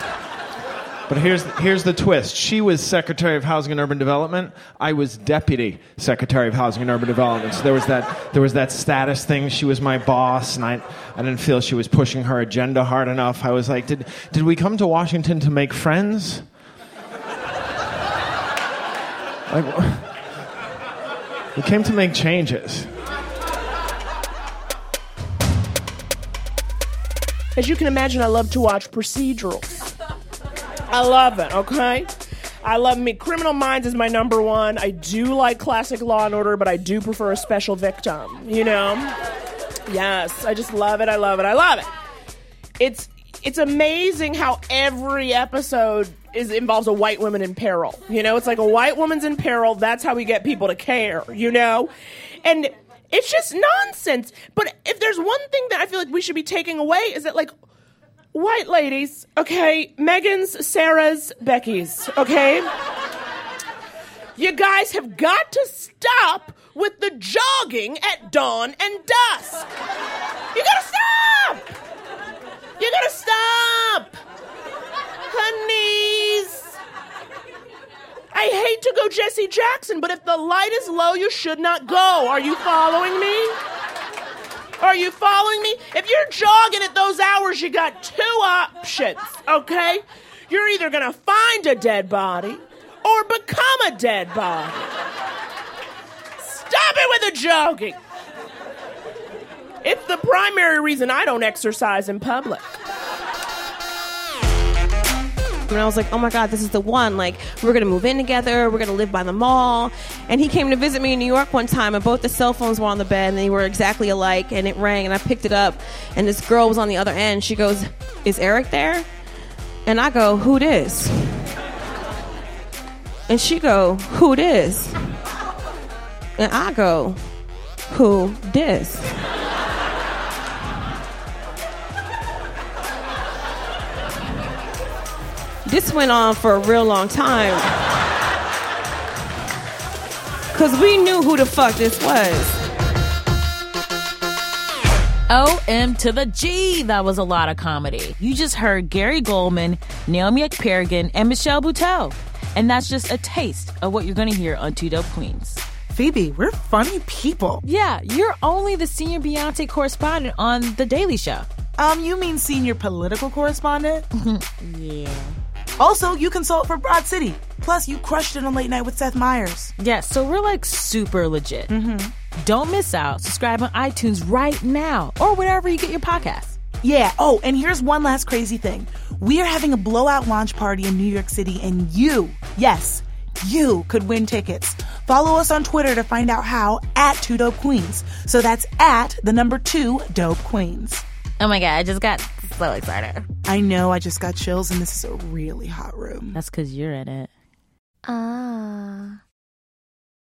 But here's here's the twist. She was Secretary of Housing and Urban Development. I was Deputy Secretary of Housing and Urban Development. So there was that there was that status thing. She was my boss, and I I didn't feel she was pushing her agenda hard enough. I was like, did did we come to Washington to make friends? Like, we came to make changes. As you can imagine, I love to watch procedurals. I love it, okay? I love me. Criminal Minds is my number one. I do like classic Law and Order, but I do prefer a special victim, you know? Yes, I just love it. I love it. I love it. It's it's amazing how every episode is involves a white woman in peril. You know, it's like a white woman's in peril. That's how we get people to care, you know? And it's just nonsense. But if there's one thing that I feel like we should be taking away is that like white ladies, okay, Megan's, Sarah's, Becky's, okay? You guys have got to stop with the jogging at dawn and dusk. You gotta stop! You gotta stop! Honeys! I hate to go Jesse Jackson, but if the light is low, you should not go. Are you following me? Are you following me? If you're jogging at those hours, you got two options, okay? You're either gonna find a dead body or become a dead body. Stop it with the jogging. It's the primary reason I don't exercise in public. And I was like, oh my God, this is the one. Like, we're going to move in together. We're going to live by the mall. And he came to visit me in New York one time, and both the cell phones were on the bed, and they were exactly alike. And it rang, and I picked it up, and this girl was on the other end. She goes, Is Eric there? And I go, Who this? And she go, who this? And I go, who this? This went on for a real long time. Cause we knew who the fuck this was. OM to the G. That was a lot of comedy. You just heard Gary Goldman, Naomi Ekperigin, and Michelle Buteau. And that's just a taste of what you're going to hear on Two Dope Queens. Phoebe, we're funny people. Yeah, you're only the senior Beyonce correspondent on The Daily Show. Um, you mean senior political correspondent? Yeah. Also, you consult for Broad City. Plus, you crushed it on Late Night with Seth Meyers. Yeah, so we're like super legit. Mm-hmm. Don't miss out. Subscribe on iTunes right now or wherever you get your podcasts. Yeah. Oh, and here's one last crazy thing. We are having a blowout launch party in New York City, and you, yes, you could win tickets. Follow us on Twitter to find out how at Two Dope Queens. So that's at the number two Dope Queens. Oh my God, I just got so excited. I know I just got chills, and this is a really hot room. That's because you're in it. Ah.